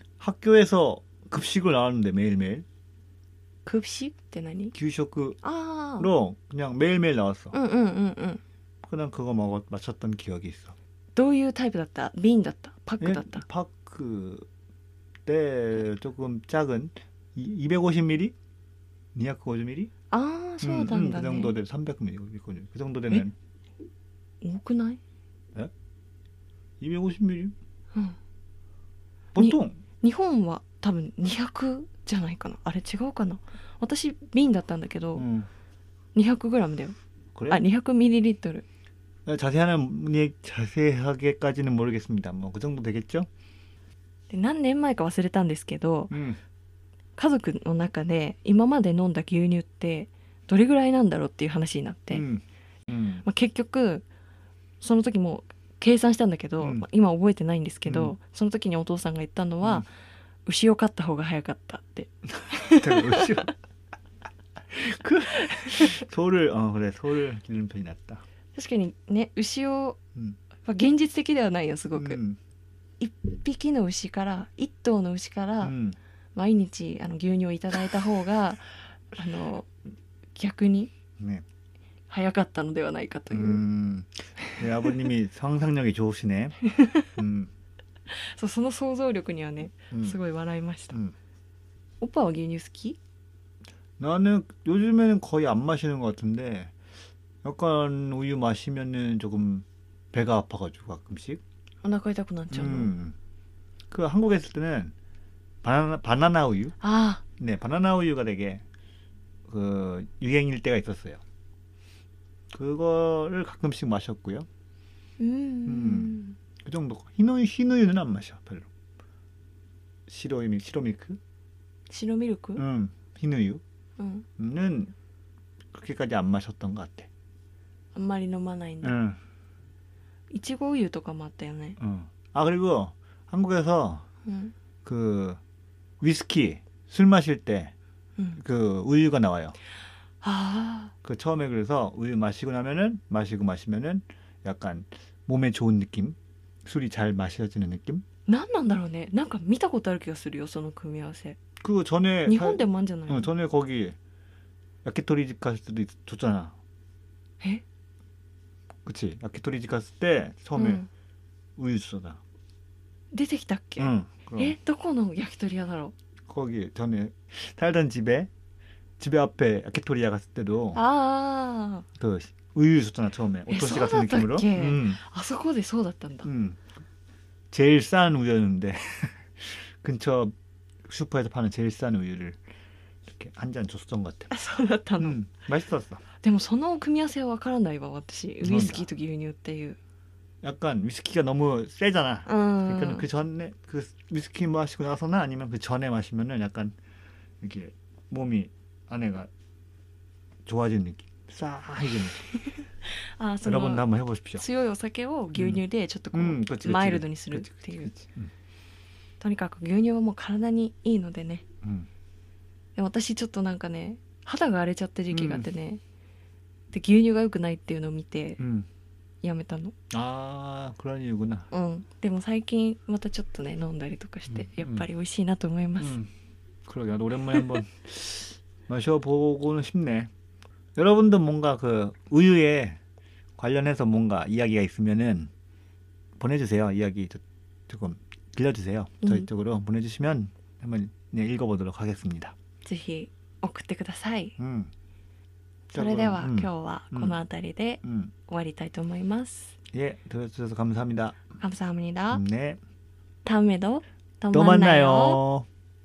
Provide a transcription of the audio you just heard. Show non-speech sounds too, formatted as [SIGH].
학교에서 급식을 나왔는데 매일매일 급식って何 給食로 ああ 그냥 매일매일 나왔어 うんうんうんうん 그냥 그거 먹어 맞췄던 기억이 있어 どういうタイプだった瓶だったパック 예? だった 파크 때 조금 작은 250ml? 250ml? ああそうなん 음, だ 그 ね、 정도 돼 300ml 있거든요. 그 정도 되는 多くない、 250ml うん、 보통 日本は多分200じゃないかなあれ違うかな私瓶だったんだけど、 음, 200g だよあ 그래 200ml 네, 자세한 얘- 자세하게까지는 모르겠습니다. 뭐 그 정도 되겠죠? で何年前か忘れたんですけど 음, 家族の中で今まで飲んだ牛乳ってどれぐらいなんだろうっていう話になって、 음, 음, まあ、結局その時も計算したんだけど、うんまあ今覚えてないんですけど、うんその時にお父さんが言ったのは、牛を飼った方が早かったって、 음, 들어오시오. [LAUGHS] 그 [LAUGHS] 소를 어 그래 소를 기르는 편이 낫다. 確かにね牛を、うんまあ、現実的ではないよすごく、 음, 1匹の牛から1頭の牛から、 음, 毎日あの牛乳をいただいた方があの逆に 네. 早かったのではないかという、 음, 네, 아버님이 상상력이 좋으시네. 음, そうその想像力にはね 음, すごい笑いました、 음. おっぱは牛乳好き 나는 요즘에는 거의 안 마시는 것 같은데 약간 우유 마시면은 조금 배가 아파가지고 가끔씩. お腹痛くなっちゃうの、 음. 그 한국에 있을 때는 바나나, 바나나 우유? ああ 네, 바나나 우유가 되게 그 유행일 때가 있었어요. 그거를 가끔씩 마셨고요. うーんん 그 정도. 흰 우유, 흰 우유는 안 마셔, 별로. 시로 미, 시로 밀크? 白ミルク、 음, 흰 うん、 우유는 그렇게까지 안 마셨던 것 같아. あんまり飲まないんだ、 응. いちご湯とかもあったよね、 어. 아 그리고 한국에서 うん 그 위스키 술 마실 うん、 때 그 우유가 나와요. ああ 그 처음에 그래서 우유 마시고 나면은 마시고 마시면은 약간 몸에 좋은 느낌, 술이 잘 마셔지는 느낌. 何なんだろうねなんか見たことある気がするよその組み合わせ 그 전에 日本でもあるんじゃない 사- の 어, 전에 거기 야키토리 집 갔을 때도 있- 줬잖아. え 그치? 야키토리 집 갔을 때 う 처음에 ん 우유 주잖아. 出てきたっけ、 응. 그럼 えどこの焼き鳥屋だろ 거기 전에 살던 집에 집에 앞에 야키토리야 갔을 때도 うあ 그 우유 줬잖아 처음에 아. 예, 오토시 소다 같은 느낌으로. 닦게. 음, ああそこでそうだったんだ、 음. 제일 싼 우유였는데 [LAUGHS] 근처 슈퍼에서 파는 제일 싼 우유를 이렇게 한 잔 줬었던 것 같아. あ [LAUGHS] そうだったの、 음, 맛있었어. でもその組み合わせはわからないわ私なんだウイスキーと牛乳っていう 약간 위스키가 너무 세잖아. うん 그러니까 그 전에 그 위스키 마시고 나서나 아니면 그 전에 마시면은 약간 이렇게 몸이 안에가 좋아지는 느낌. 싸해지는 뭐. 느낌. あーそ 여러분도 の 한번 해보십시오. 強いお酒を牛乳でちょっとこう、 음, 그렇지, 그렇지, 마일드 그렇지, 니스를 그렇지, 그렇지, 되게- 그렇지. 음, とにかく牛乳はもう体にいいのでね 음. でも私ちょっとなんかね肌が荒れちゃった時期があってね、で牛乳が良くないっていうのを見て 음. やめたの 아 그런 이유구나. うんでも最近またちょっとね飲んだりとかして、うんやっぱり美味しいなと思います、 음, 그러게 나도 오랜만에 한번 [LAUGHS] 마셔보고는 싶네. 여러분도 뭔가 그 우유에 관련해서 뭔가 이야기가 있으면은 보내주세요. 이야기 조- 조금 들려주세요. 저희 음. 쪽으로 보내주시면 한번 네, 읽어보도록 하겠습니다. ぜひ送ってください 음. それでは 음, 今日はこの辺りで 음. 終わりたいと思います。 예, 들어주셔서 감사합니다. 감사합니다 음, 네, 다음에도 또 또 만나요.